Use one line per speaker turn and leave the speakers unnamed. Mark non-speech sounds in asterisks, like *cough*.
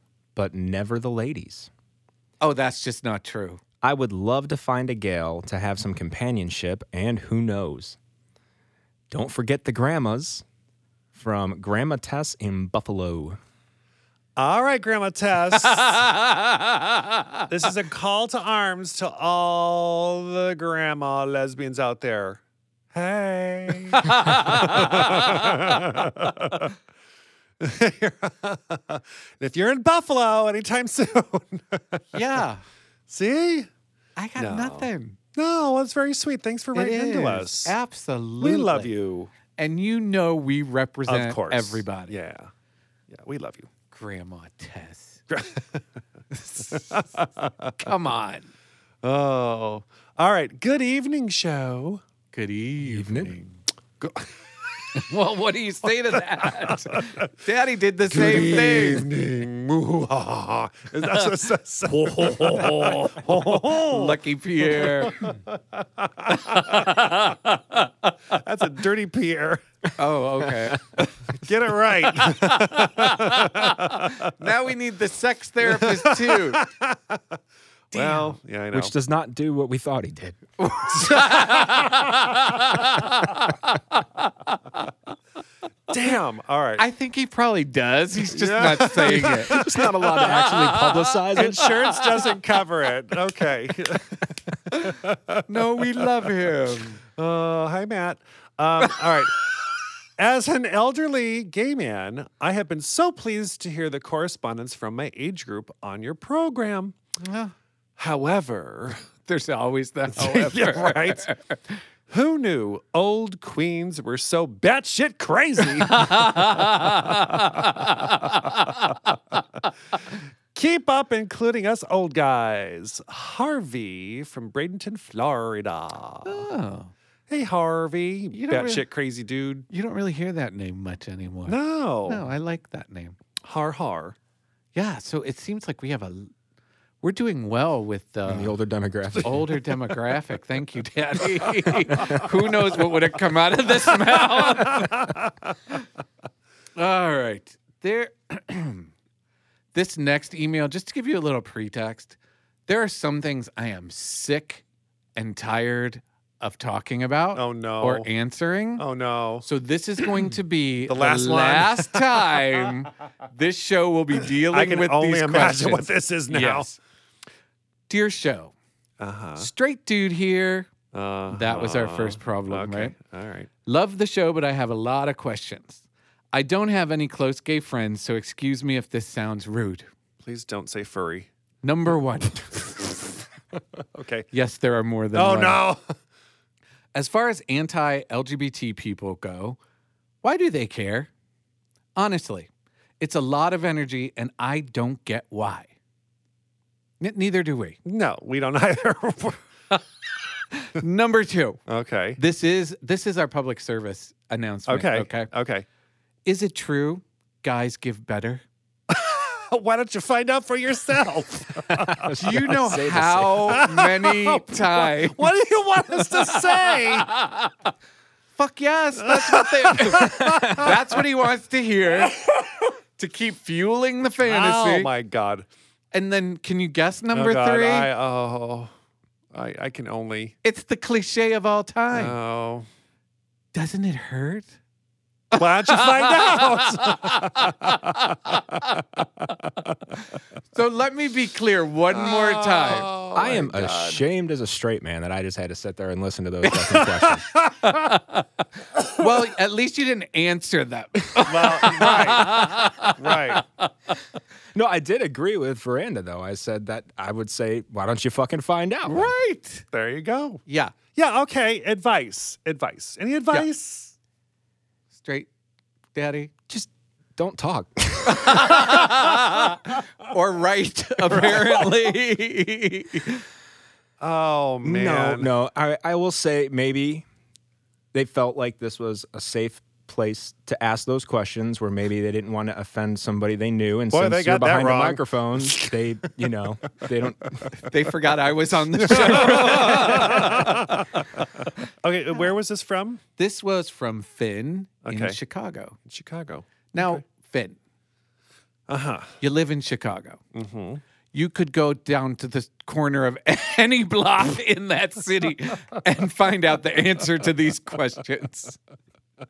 but never the ladies.
oh, that's just not true.
I would love to find a gal to have some companionship, and who knows? Don't forget the grandmas from Grandma Tess in Buffalo.
All right, Grandma
*laughs*
Tess. this is a call to arms to all the grandma lesbians out there.
*laughs*
Hey. if you're in Buffalo anytime soon, *laughs*
*laughs* Yeah,
see?
I got
No.
nothing.
No, that's very sweet. Thanks for
It
writing into
is.
us.
Absolutely.
We love you.
And you know we represent
of course.
everybody.
Yeah. Yeah, we love you.
Grandma *laughs* Tess. Come on.
Oh. All right. Good evening, show.
Good evening.
*laughs*
well, what do you say to *laughs* that? Daddy did the same thing.
evening. *laughs* Moo-ha-ha-ha. Is
*laughs*
that what it says? Ho-ho-ho-ho.
Lucky *laughs* Pierre.
That's a dirty Pierre.
oh, *laughs* okay.
Get it
*laughs*
right.
Now we need the sex therapist too.
well, yeah, I know.
Which does not do what we thought he did.
Damn. All right.
I think he probably does. He's just not saying it.
It's not allowed to actually publicize *laughs* it.
Insurance doesn't cover it. Okay.
*laughs*
*laughs*
No, we love him.
Uh, hi, Matt. Um, all right. As an elderly gay man, I have been so pleased to hear the correspondence from my age group on your program. However,
There's always *laughs* that.
*laughs* yeah,
However.
right. Who knew old queens were so batshit *laughs* crazy? Keep up, including us old guys. Harvey from Bradenton, Florida.
Oh,
Hey, Harvey, you
You don't
batshit
really-
crazy dude.
you don't really hear that name much anymore.
No.
no I like that name.
Har har.
Yeah, so it seems like we have a l- We're doing well with uh,
the
the
older demographic.
Oh
older demographic. Thank you, Daddy. *laughs* Who knows what would have come out of this mouth? *laughs* All right. There *clears throat* this next email, just to give you a little pretext, there are some things I am sick and tired of talking about
Oh, no.
or answering.
Oh no.
So this is going to
*clears throat*
be the
last one.
last
*laughs*
time this show will be dealing
I can
with
only
these
imagine
questions.
what this is now.
Yes. Dear show,
Uh-huh.
straight dude here.
Uh-huh.
That was our first problem,
Okay.
right?
All right.
Love the show, but I have a lot of questions. I don't have any close gay friends, so excuse me if this sounds rude.
Please don't say furry.
Number one. *laughs*
Okay.
yes, there are more than
Oh
one.
no. *laughs*
As far as anti LGBT people go, why do they care? Honestly, it's a lot of energy, and I don't get why. N- neither do
*laughs*
we.
No, we don't either. *laughs*
Number two,
okay.
this is this is our public service announcement.
Okay.
Okay.
Okay. *laughs*
Is it true guys give better?
Why don't you find out
*laughs*
for yourself? *laughs*
Do you know *laughs* how many times?
what do you want us to say?
Fuck yes, that's what
*laughs*
they. that's what he wants to hear to keep fueling the *laughs* fantasy.
Oh my god.
And then, can you guess
Oh,
number
God,
three?
I, oh, I I can only.
It's the cliche of all time.
Oh.
Doesn't it hurt?
Why don't you find out?
So let me be clear *laughs* one more time.
Oh,
I
my
am
God.
ashamed as a straight man that I just had to sit there and listen to
*laughs*
those fucking questions.
Well, at least you didn't answer
*laughs*
them.
*laughs*
Well, right. Right.
No, I did agree with Veranda though. I said that I would say, why don't you fucking find out?
right.
There you go.
Yeah.
Yeah, okay. Advice. Advice. Any advice?
Straight daddy.
Just don't talk.
Or
*laughs*
right, apparently.
Oh
no,
man.
no. I, I will say maybe they felt like this was a safe place to ask those questions where maybe they didn't want to offend somebody they knew and
Boy,
since
they
you're
got that
behind a
wrong. *laughs*
microphone they you know they don't
they forgot I was on
*laughs*
the show.
Okay, where was this from?
this was from Finn in
Okay.
Chicago.
Chicago.
Now, Finn,
Uh-huh. Mm-hmm.
you live in Chicago. You could go down to the corner of *laughs* any block in that city and find out the answer to these questions. *laughs*